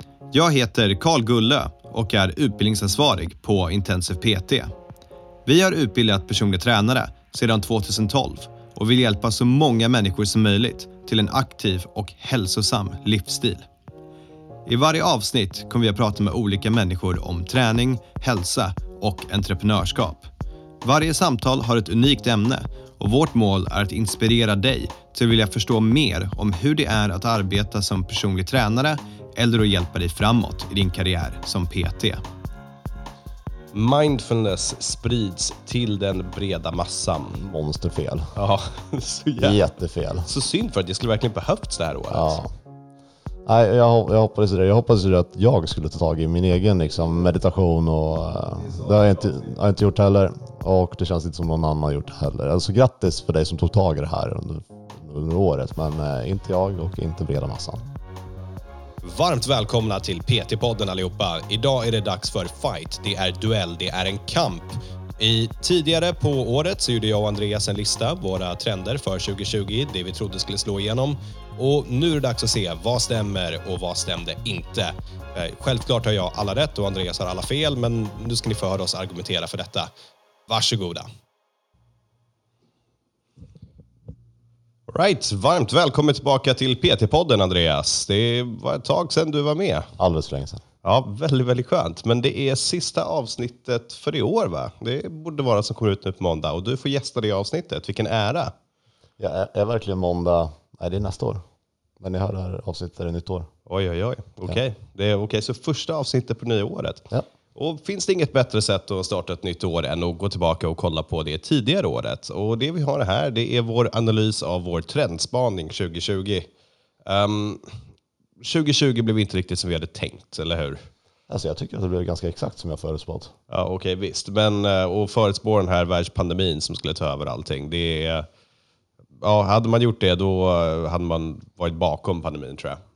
Jag heter Karl Gullö och är utbildningsansvarig på Intensiv PT. Vi har utbildat personliga tränare sedan 2012 och vill hjälpa så många människor som möjligt till en aktiv och hälsosam livsstil. I varje avsnitt kommer vi att prata med olika människor om träning, hälsa och entreprenörskap. Varje samtal har ett unikt ämne och vårt mål är att inspirera dig till att vilja förstå mer om hur det är att arbeta som personlig tränare eller att hjälpa dig framåt i din karriär som PT. Mindfulness sprids till den breda massan. monsterfel. Ja, så, jävla, Jättefel. så synd för att det skulle verkligen behövts det här året. Ja. Nej, jag, jag hoppades det. Jag hoppades ju att jag skulle ta tag i min egen liksom, meditation och eh, det har jag, inte, har jag inte gjort heller. Och det känns inte som någon annan har gjort heller. Alltså grattis för dig som tog tag i det här under, under året. Men eh, inte jag och inte breda massan. Varmt välkomna till PT-podden allihopa. Idag är det dags för fight. Det är duell, det är en kamp. I, tidigare på året så gjorde jag och Andreas en lista, våra trender för 2020, det vi trodde skulle slå igenom. Och nu är det dags att se vad stämmer och vad stämde inte. Eh, Självklart har jag alla rätt och Andreas har alla fel, men nu ska ni få höra oss argumentera för detta. Varsågoda. Right, varmt välkommen tillbaka till PT-podden Andreas. Det var ett tag sedan du var med. Alldeles för länge sedan. Ja, väldigt, väldigt skönt. Men det är sista avsnittet för i år va? Det borde vara som kommer ut nu på måndag och du får gästa det avsnittet. Vilken ära! Ja, är, är verkligen måndag? Nej, det är nästa år. När ni hör det här avsnittet är det nytt år. Oj, oj, oj. Okej, det är okej. Så första avsnittet på nya året. Ja. Och finns det inget bättre sätt att starta ett nytt år än att gå tillbaka och kolla på det tidigare året? Och det vi har här, det är vår analys av vår trendspaning 2020. Ehm, 2020 blev inte riktigt som vi hade tänkt, eller hur? Alltså jag tycker att det blev ganska exakt som jag förutspått. Ja, okej, visst. Men eh, och förutspå den här världspandemin som skulle ta över allting. Det är, ja, hade man gjort det då eh, hade man varit bakom pandemin tror jag.